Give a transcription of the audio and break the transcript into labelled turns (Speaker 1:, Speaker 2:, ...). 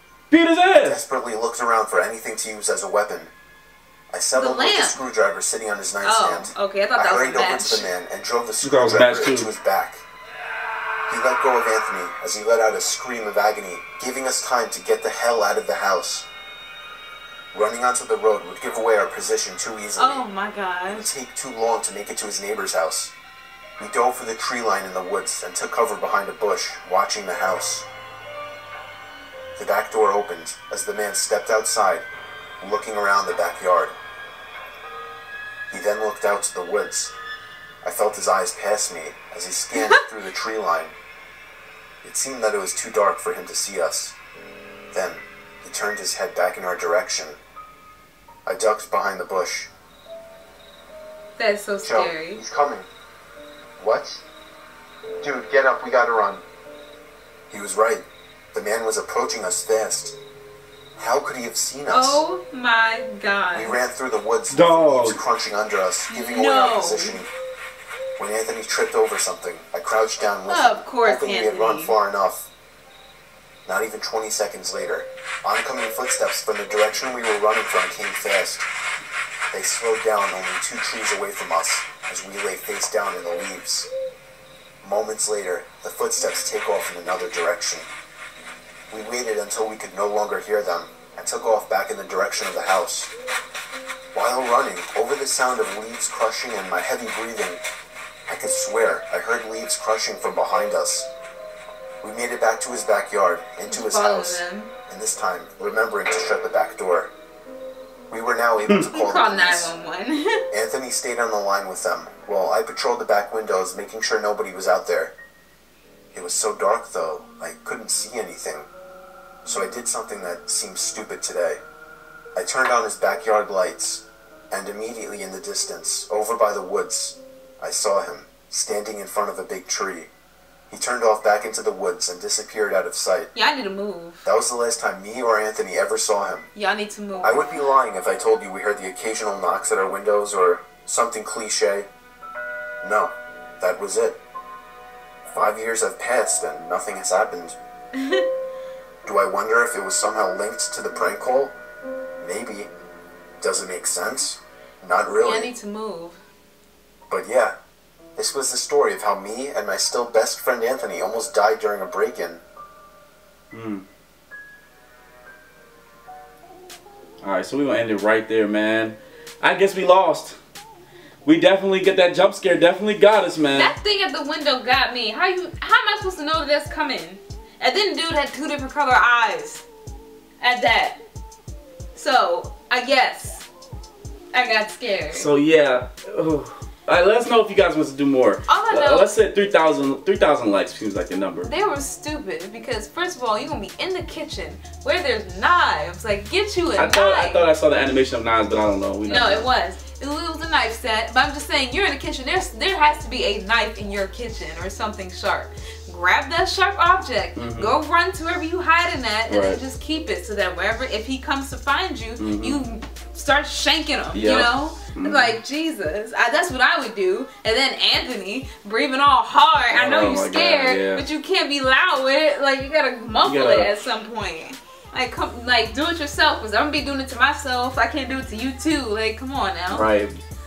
Speaker 1: Beat his ass.
Speaker 2: desperately looked around for anything to use as a weapon. I settled with the screwdriver sitting on his
Speaker 3: Oh,
Speaker 2: nightstand.
Speaker 3: okay. I thought
Speaker 2: I
Speaker 3: that was a
Speaker 2: hurried over to the man and drove the
Speaker 1: thought it was a match,
Speaker 2: screwdriver
Speaker 1: too.
Speaker 2: into his back. He let go of Anthony as he let out a scream of agony, giving us time to get the hell out of the house. Running onto the road would give away our position too easily.
Speaker 3: Oh my god.
Speaker 2: It would take too long to make it to his neighbor's house. We dove for the tree line in the woods and took cover behind a bush, watching the house. The back door opened as the man stepped outside, looking around the backyard. He then looked out to the woods. I felt his eyes pass me as he scanned through the tree line. It seemed that it was too dark for him to see us. Then, he turned his head back in our direction. I ducked behind the bush.
Speaker 3: That's so
Speaker 2: Joe,
Speaker 3: scary.
Speaker 2: he's coming. What? Dude, get up, we gotta run. He was right. The man was approaching us fast. How could he have seen us?
Speaker 3: Oh my god.
Speaker 2: We ran through the woods with
Speaker 1: Dog.
Speaker 2: leaves crunching under us, giving away our
Speaker 3: No.
Speaker 2: position. When Anthony tripped over something, I crouched down with him,
Speaker 3: Of course,
Speaker 2: hoping we had run far enough. Not even 20 seconds later, oncoming footsteps from the direction we were running from came fast. They slowed down only two trees away from us as we lay face down in the leaves. Moments later, the footsteps take off in another direction. We waited until we could no longer hear them and took off back in the direction of the house. While running, over the sound of leaves crushing and my heavy breathing, I could swear I heard leaves crushing from behind us. We made it back to his backyard, into his
Speaker 3: Follow
Speaker 2: house,
Speaker 3: them.
Speaker 2: and this time remembering to shut the back door. We were now able to call the
Speaker 3: call
Speaker 2: police.
Speaker 3: 911.
Speaker 2: Anthony stayed on the line with them while I patrolled the back windows, making sure nobody was out there. It was so dark, though, I couldn't see anything. So I did something that seems stupid today. I turned on his backyard lights, and immediately in the distance, over by the woods, I saw him standing in front of a big tree. He turned off back into the woods and disappeared out of sight.
Speaker 3: Y'all need to move.
Speaker 2: That was the last time me or Anthony ever saw him.
Speaker 3: Y'all need to move.
Speaker 2: I would be lying if I told you we heard the occasional knocks at our windows or something cliche. No, that was it. Five years have passed and nothing has happened. Do I wonder if it was somehow linked to the prank call? Maybe. Does it make sense? Not
Speaker 3: Y'all
Speaker 2: really.
Speaker 3: need to move.
Speaker 2: But yeah, this was the story of how me and my still best friend Anthony almost died during a break-in.
Speaker 1: Hmm. All right, so we're gonna end it right there, man. I guess we lost. We definitely get that jump scare. Definitely got us, man.
Speaker 3: That thing at the window got me. How you? How am I supposed to know that that's coming? And then the dude had two different color eyes. At that. So I guess I got scared.
Speaker 1: So yeah. Ugh. All right, let us know if you guys want to do more.
Speaker 3: All I
Speaker 1: Uh, let's say 3,000 3,000 likes seems like the number.
Speaker 3: They were stupid because first of all, you're gonna be in the kitchen where there's knives. Like get you a
Speaker 1: I
Speaker 3: knife.
Speaker 1: thought I thought I saw the animation of knives, but I don't know. We
Speaker 3: no, it was. It was a knife set, but I'm just saying you're in the kitchen. There's there has to be a knife in your kitchen or something sharp. Grab that sharp object.
Speaker 1: Mhm.
Speaker 3: Go run to wherever you hiding at, and then just keep it so that wherever if he comes to find you,
Speaker 1: Mhm.
Speaker 3: you start shanking him. You
Speaker 1: Yep.
Speaker 3: know,
Speaker 1: Mhm.
Speaker 3: like Jesus. I, that's what I would do. And then Anthony breathing all hard. I know
Speaker 1: Oh
Speaker 3: you're
Speaker 1: God,
Speaker 3: scared,
Speaker 1: yeah.
Speaker 3: but you can't be loud with it. Like you gotta muffle
Speaker 1: You gotta-
Speaker 3: it at some point. Like come, like do it yourself. Cause I'm gonna be doing it to myself. I can't do it to you too. Like come on now.
Speaker 1: Right.